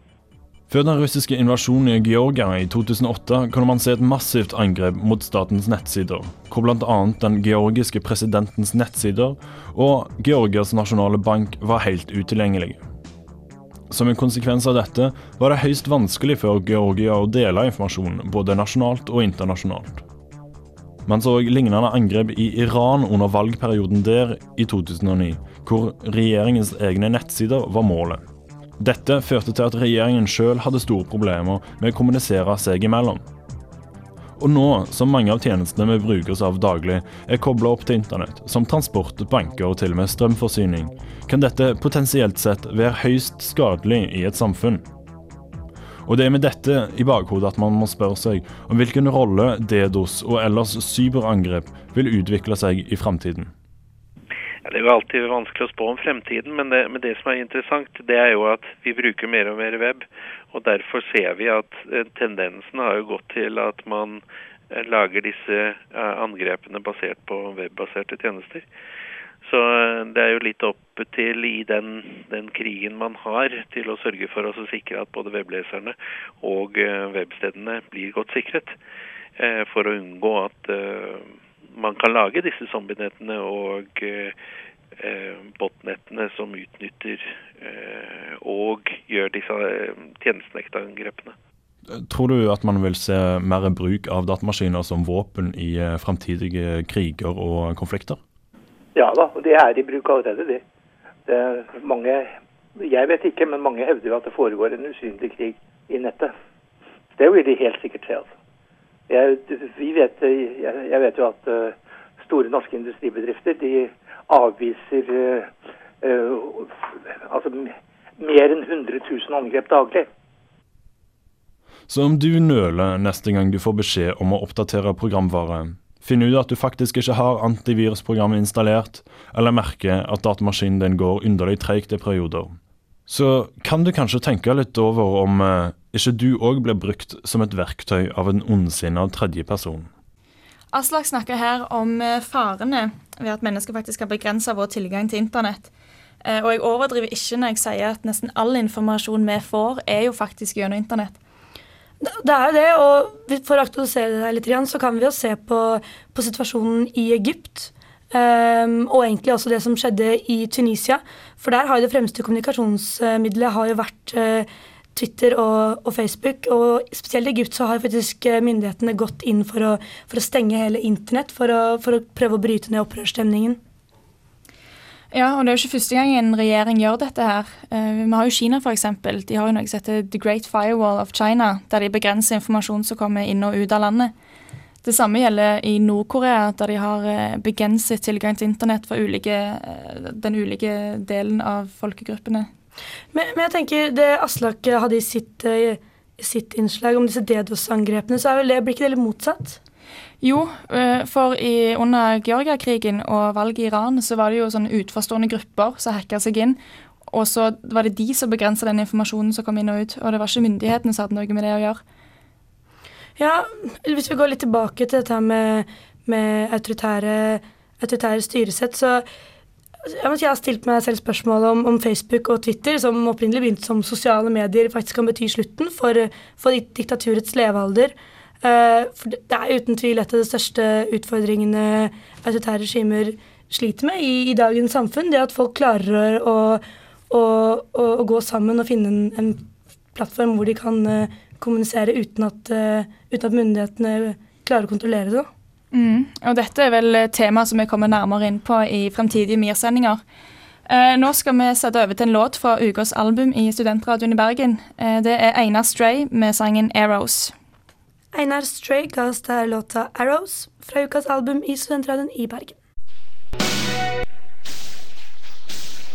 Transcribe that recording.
Før den russiske invasjonen i Georgia i 2008 kunne man se et massivt angrep mot statens nettsider, hvor bl.a. den georgiske presidentens nettsider og Georgias nasjonale bank var helt utilgjengelige. Som en konsekvens av dette var det høyst vanskelig for Georgia å dele informasjon både nasjonalt og internasjonalt. Man så lignende angrep i Iran under valgperioden der i 2009, hvor regjeringens egne nettsider var målet. Dette førte til at regjeringen sjøl hadde store problemer med å kommunisere seg imellom. Og nå som mange av tjenestene vi bruker oss av daglig, er kobla opp til internett, som transport, banker og til og med strømforsyning, kan dette potensielt sett være høyst skadelig i et samfunn. Og det er med dette i bakhodet at man må spørre seg om hvilken rolle DDoS og ellers cyberangrep vil utvikle seg i framtiden. Ja, det er jo alltid vanskelig å spå om fremtiden, men det, men det, som er interessant, det er jo at vi bruker mer og mer web. Og derfor ser vi at eh, tendensen har jo gått til at man eh, lager disse eh, angrepene basert på webbaserte tjenester. Så det er jo litt opp til i den, den, krigen man har til å sørge for å sikre at både webleserne og webstedene blir godt sikret. For å unngå at man kan lage disse zombienettene og botnettene som utnytter og gjør disse tjenestenektangrepene. Tror du at man vil se mer bruk av datamaskiner som våpen i fremtidige kriger og konflikter? Ja da, og det er i bruk allerede, det. det mange, jeg vet ikke, men mange hevder jo at det foregår en usynlig krig i nettet. Det vil de helt sikkert se. altså. Jeg, vet, jeg, jeg vet jo at uh, store norske industribedrifter de avviser uh, uh, altså mer enn 100 000 angrep daglig. Så om du nøler neste gang du får beskjed om å oppdatere programvare, finner ut at du faktisk ikke har antivirusprogrammet installert, eller merke at datamaskinen din går underlig treigt i perioder, så kan du kanskje tenke litt over om eh, ikke du òg blir brukt som et verktøy av en ondsinna tredjeperson. Aslak snakker her om eh, farene ved at mennesker faktisk kan begrense vår tilgang til internett. Eh, og jeg overdriver ikke når jeg sier at nesten all informasjon vi får, er jo faktisk gjennom internett. Det er jo det, og for å aktualisere det her litt, så kan vi jo se på, på situasjonen i Egypt. Um, og egentlig også det som skjedde i Tunisia. For der har jo det fremste kommunikasjonsmiddelet har jo vært uh, Twitter og, og, Facebook. Og spesielt i Egypt så har faktisk eh, myndighetene gått inn for å, for å stenge hele internett for å, for å prøve å bryte ned opprørsstemningen. Ja, og det er jo ikke første gang en regjering gjør dette her. Uh, vi har jo Kina, f.eks. De har jo noe som heter The Great Firewall of China, der de begrenser informasjon som kommer inn og ut av landet. Det samme gjelder i Nord-Korea, der de har uh, begrenset tilgang til internett for ulike, uh, den ulike delen av folkegruppene. Men, men jeg tenker det Aslak hadde i sitt, sitt innslag om disse DDoS-angrepene, så er vel det, blir ikke det litt motsatt? Jo, eh, for i, under Georgia-krigen og valget i Iran så var det jo sånne utforstående grupper som hacka seg inn. Og så var det de som begrensa den informasjonen som kom inn og ut. Og det var ikke myndighetene som hadde noe med det å gjøre. Ja, hvis vi går litt tilbake til dette med, med autoritære, autoritære styresett, så jeg, har stilt meg selv spørsmål om, om, Facebook og Twitter, som opprinnelig begynte som sosiale medier, faktisk kan bety slutten for, for diktaturets levealder. Eh, for det er uten tvil et av de største utfordringene autoritære regimer sliter med i, i, dagens samfunn. Det at folk klarer å, å, å, å gå sammen og finne en, en, plattform hvor de kan uh, kommunisere uten at, uh, uten at, myndighetene klarer å kontrollere det. Mm. Og dette er vel tema som vi kommer nærmere inn på i fremtidige MIR-sendinger. Eh, nå skal vi sette over til en låt fra ukas album i Studentradioen i Bergen. Eh, det er Einar Stray med sangen 'Arrows'. Einar Stray ga oss der låta 'Arrows' fra ukas album i Studentradioen i Bergen.